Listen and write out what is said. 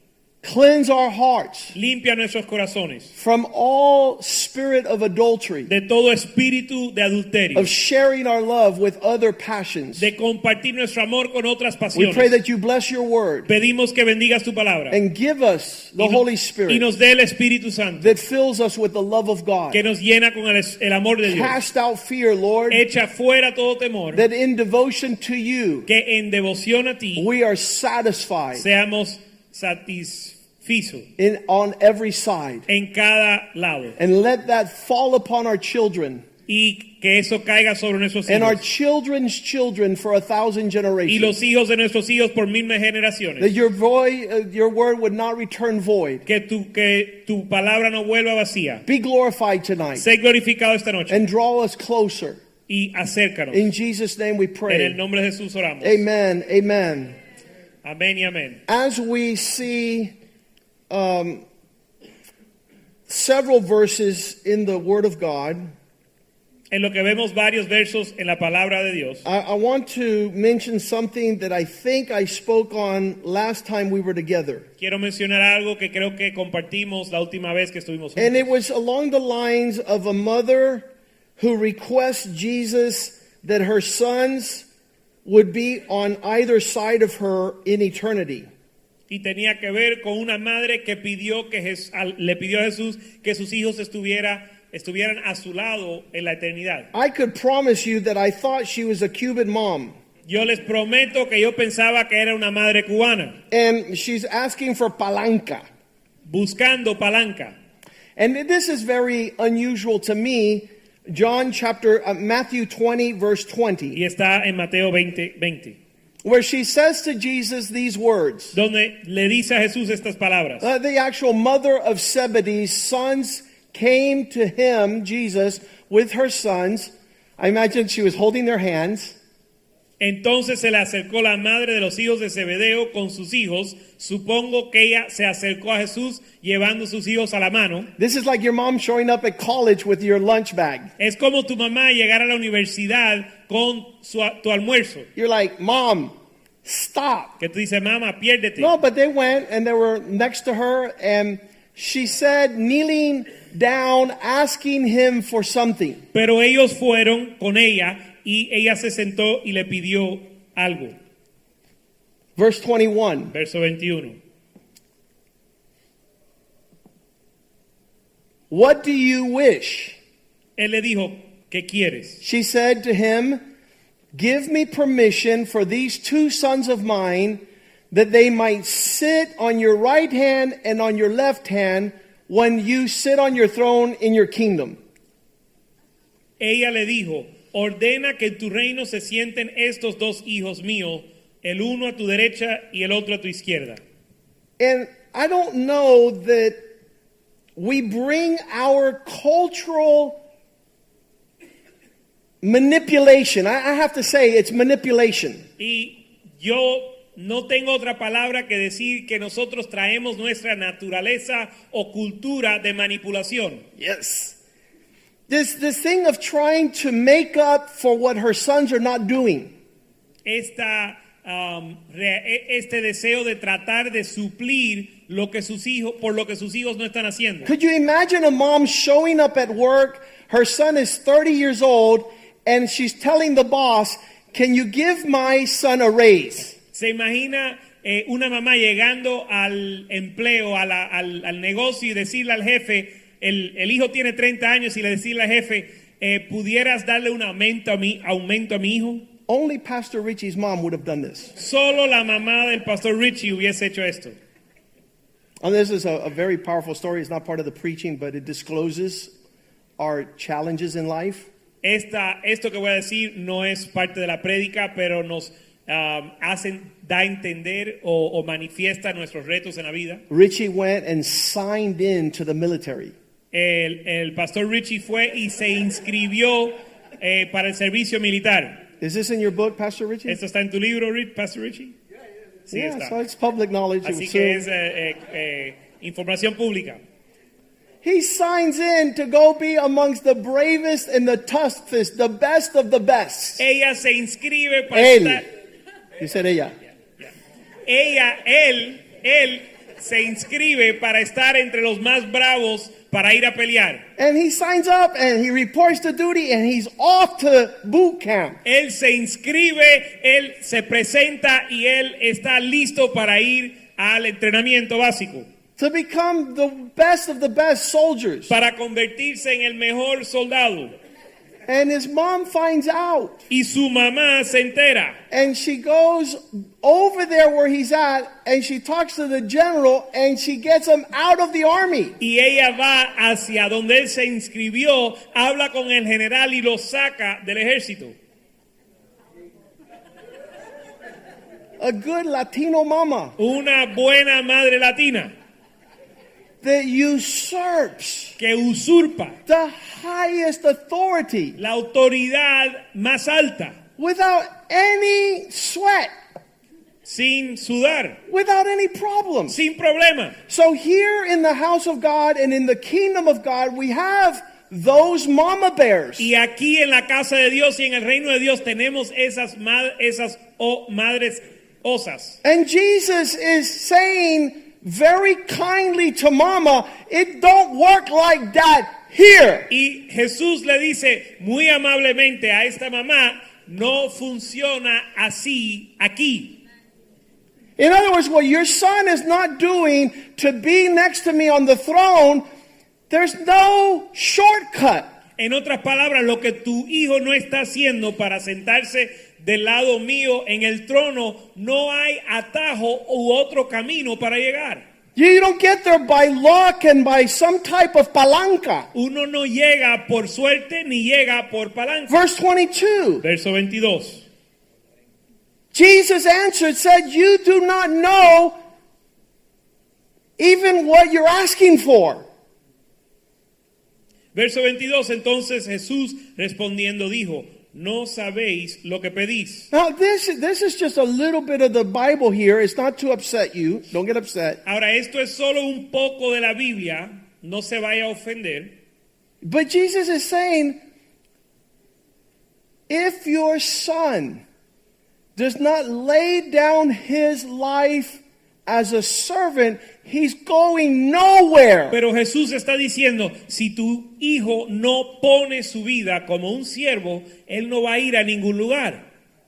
Cleanse our hearts limpia nuestros corazones from all spirit of adultery, de todo espíritu de adulterio, of sharing our love with other passions. de compartir nuestro amor con otras We pray pasiones. that you bless your word Pedimos que bendigas tu palabra and give us the y, no- Holy y Spirit nos dé el Espíritu Santo. that fills us with the love of God. que nos llena con el, el amor de Dios. Cast out fear, Lord, Echa fuera todo temor, that in devotion to you, que en devoción a ti we are satisfied seamos satisfechos in, on every side. en cada lado And let that fall upon our children y que eso caiga sobre nuestros and our hijos children's children for a thousand y generations. los hijos de nuestros hijos por mil That generaciones. your, void, uh, your word would not return void. Que tu, que tu palabra no vuelva vacía. Be glorified tonight Sé glorificado esta noche and draw us closer. y acércanos. In Jesus' name we En el pray. nombre de Jesús oramos. Amen. Amen. Amén y amén. As we see um, several verses in the Word of God, En lo que vemos varios versos en la palabra de Dios, I, I want to mention something that I think I spoke on last time we were together. quiero mencionar algo que creo que compartimos la última vez que estuvimos And juntos. it was along the lines of a mother who requests Jesus that her sons would be on either side of her in eternity. y tenía que ver con una madre que pidió que Jes- al- le pidió a Jesús que sus hijos estuviera, estuvieran a su lado en la eternidad. I could promise you that I thought she was a Cuban mom. Yo les prometo que yo pensaba que era una madre cubana And she's asking for palanca. buscando palanca. And this is very unusual to me. John chapter, uh, Matthew 20, verse 20, Y está en Mateo 20, 20, where she says to Jesus these words. donde le dice a Jesús estas palabras. Uh, the actual mother of Zebedee's sons came to him, Jesus, with her sons. I imagine she was holding their hands. Entonces se le acercó la madre de los hijos de Zebedeo con sus hijos. Supongo que ella se acercó a Jesús llevando sus hijos a la mano. This is like your mom showing up at college with your lunch bag. Es como tu mamá llegar a la universidad con su, a- tu almuerzo. You're like, Mom, stop. que tú dices, mamá, piérdete. No, but they went and they were next to her, and she said, kneeling down, asking him for something. Pero ellos fueron con ella y ella se sentó y le pidió algo. Verse 21. Verso 21. What do you wish? Él le dijo, ¿Qué quieres? She said to him, Give me permission for these two sons of mine that they might sit on your right hand and on your left hand when you sit on your throne in your kingdom. Ella le dijo, ordena que en tu reino se sienten estos dos hijos míos, el uno a tu derecha y el otro a tu izquierda. And I don't know that we bring our cultural manipulation. I, I have to say, it's manipulation. Y yo no tengo otra palabra que decir que nosotros traemos nuestra naturaleza o cultura de manipulación. Yes. This, this thing of trying to make up for what her sons are not doing. Esta, um, re- e- este deseo de tratar de suplir lo que sus hijos, por lo que sus hijos no están haciendo. Could you imagine a mom showing up at work? Her son is 30 years old, and she's telling the boss, Can you give my son a raise? ¿Se imagina eh, una mamá llegando al empleo, a la- al, al negocio y decirle al jefe, el, el hijo tiene 30 años y le decirle al jefe, eh, ¿pudieras darle un aumento a, mi, aumento a mi hijo? Only Pastor Richie's mom would have done this. Solo la mamá del pastor Richie hubiese hecho esto. And this is a, a very powerful story. It's not part of the preaching, but it discloses our challenges in life. Esta, esto que voy a decir no es parte de la prédica, pero nos um, hacen, da a entender o, o manifiesta nuestros retos en la vida. Richie went and signed in to the military. El, el pastor Richie fue y se inscribió eh, para el servicio militar. Is this in your book, Pastor Richie? ¿Esto está en tu libro, Ri- Pastor Richie? Sí, yeah, so está. it's public knowledge. Así So que es eh, eh, eh, información pública. he signs in to go be amongst the bravest and the toughest, the best of the best. Ella se inscribe para Él. estar- You said ella. Ella, él, él se inscribe para estar entre los más bravos para ir a pelear. And he signs up and he reports to duty and he's off to boot camp. Él se inscribe, él se presenta y él está listo para ir al entrenamiento básico, to become the best of the best soldiers. para convertirse en el mejor soldado. And his mom finds out, Y su mamá se entera and she goes over there where he's at, and she talks to the general, and she gets him out of the army. y ella va hacia donde él se inscribió, habla con el general y lo saca del ejército. A good Latino mama Una buena madre latina that usurps que usurpa the highest authority la autoridad más alta without any sweat, sin sudar, without any problems. sin problema. So here in the house of God and in the kingdom of God, we have those mama bears. Y aquí en la casa de Dios y en el reino de Dios tenemos esas, ma- esas o- madres osas. And Jesus is saying very kindly to mama, it don't work like that here. Y Jesús le dice muy amablemente a esta mamá, no funciona así aquí. In other words, what your son is not doing to be next to me on the throne, there's no shortcut. En otras palabras, lo que tu hijo no está haciendo para sentarse del lado mío en el trono, no hay atajo u otro camino para llegar. You don't get there by luck and by some type of palanca. Uno no llega por suerte ni llega por palanca. Verse 22. Verso 22. Jesus answered, said, You do not know even what you're asking for. Verso 22, entonces Jesús respondiendo dijo, no sabéis lo que pedís. Now, this, this is just a little bit of the Bible here. It's not to upset you. Don't get upset. Ahora, esto es solo un poco de la Biblia, no se vaya a ofender, But Jesus is saying if your son does not lay down his life as a servant, he's going nowhere. pero Jesús está diciendo, si tu hijo no pone su vida como un siervo, él no va a ir a ningún lugar